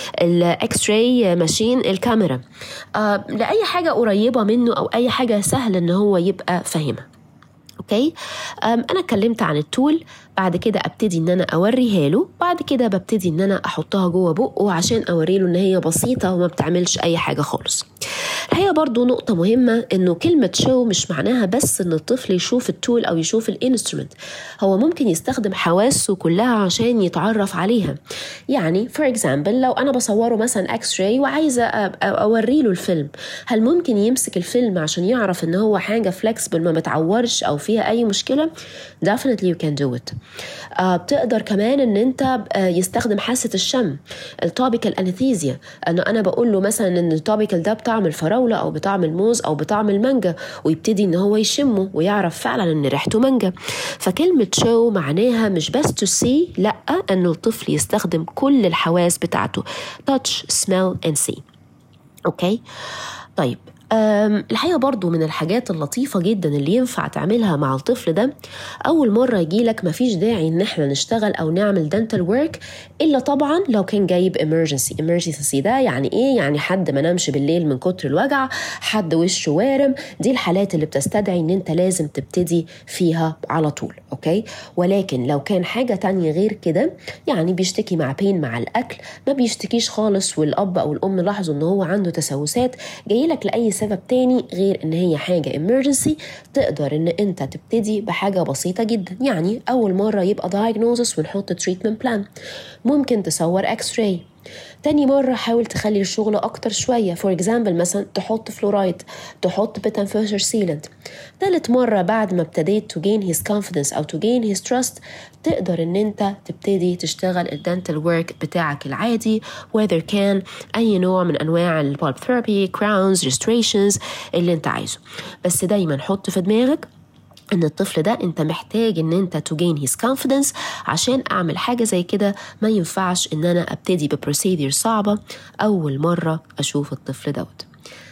إكس راي ماشين الكاميرا. آه لأي حاجة قريبة منه أو أي حاجة سهل إن هو يبقى فاهمها. أوكي؟ أنا اتكلمت عن التول بعد كده أبتدي إن أنا أوريها له بعد كده ببتدي إن أنا أحطها جوه بقه عشان اوري له إن هي بسيطة وما بتعملش أي حاجة خالص. الحقيقة برضو نقطة مهمة إنه كلمة شو مش معناها بس إن الطفل يشوف التول أو يشوف الانسترومنت هو ممكن يستخدم حواسه كلها عشان يتعرف عليها. يعني فور اكزامبل لو أنا بصوره مثلا إكس راي وعايزه أوري له الفيلم هل ممكن يمسك الفيلم عشان يعرف إن هو حاجة فلكسبل ما متعورش أو فيها أي مشكلة؟ Definitely you can do it. آه بتقدر كمان إن أنت آه يستخدم حاسة الشم التوبيكال انستيزيا إنه أنا بقول له مثلا إن التوبيكال ده بطعم الفراولة أو بطعم الموز أو بطعم المانجا ويبتدي إن هو يشمه ويعرف فعلا إن ريحته مانجا. فكلمة شو معناها مش بس تو سي لأ انه الطفل يستخدم كل الحواس بتاعته touch smell and see. أوكي؟ طيب الحقيقة برضو من الحاجات اللطيفة جدا اللي ينفع تعملها مع الطفل ده أول مرة يجيلك مفيش داعي إن إحنا نشتغل أو نعمل دنتال ورك إلا طبعا لو كان جايب emergency. Emergency ده يعني إيه؟ يعني حد ما نامش بالليل من كتر الوجع حد وشه وارم. دي الحالات اللي بتستدعي إن أنت لازم تبتدي فيها على طول أوكي؟ ولكن لو كان حاجة تانية غير كده يعني بيشتكي مع بين مع الأكل ما بيشتكيش خالص والأب أو الأم لاحظوا إن هو عنده تسوسات. جايلك لأي سبب تاني غير إن هي حاجة emergency تقدر إن أنت تبتدي بحاجة بسيطة جدا. يعني أول مرة يبقى diagnosis ونحط treatment plan. ممكن تصور إكس راي تاني مرة حاول تخلي الشغل أكتر شوية. فور اكزامبل مثلا تحط فلورايد تحط بيتنفوشر سيلنت تالت مرة بعد ما ابتديت to gain his confidence أو to gain his trust تقدر إن أنت تبتدي تشتغل الدنتال ورك بتاعك العادي whether كان أي نوع من أنواع البالب ثيرابي crowns restorations اللي أنت عايزه. بس دايما حط في دماغك إن الطفل ده أنت محتاج إن أنت to gain his confidence عشان أعمل حاجة زي كده. ما ينفعش إن أنا أبتدي ببروسيدير صعبة أول مرة أشوف الطفل دوت.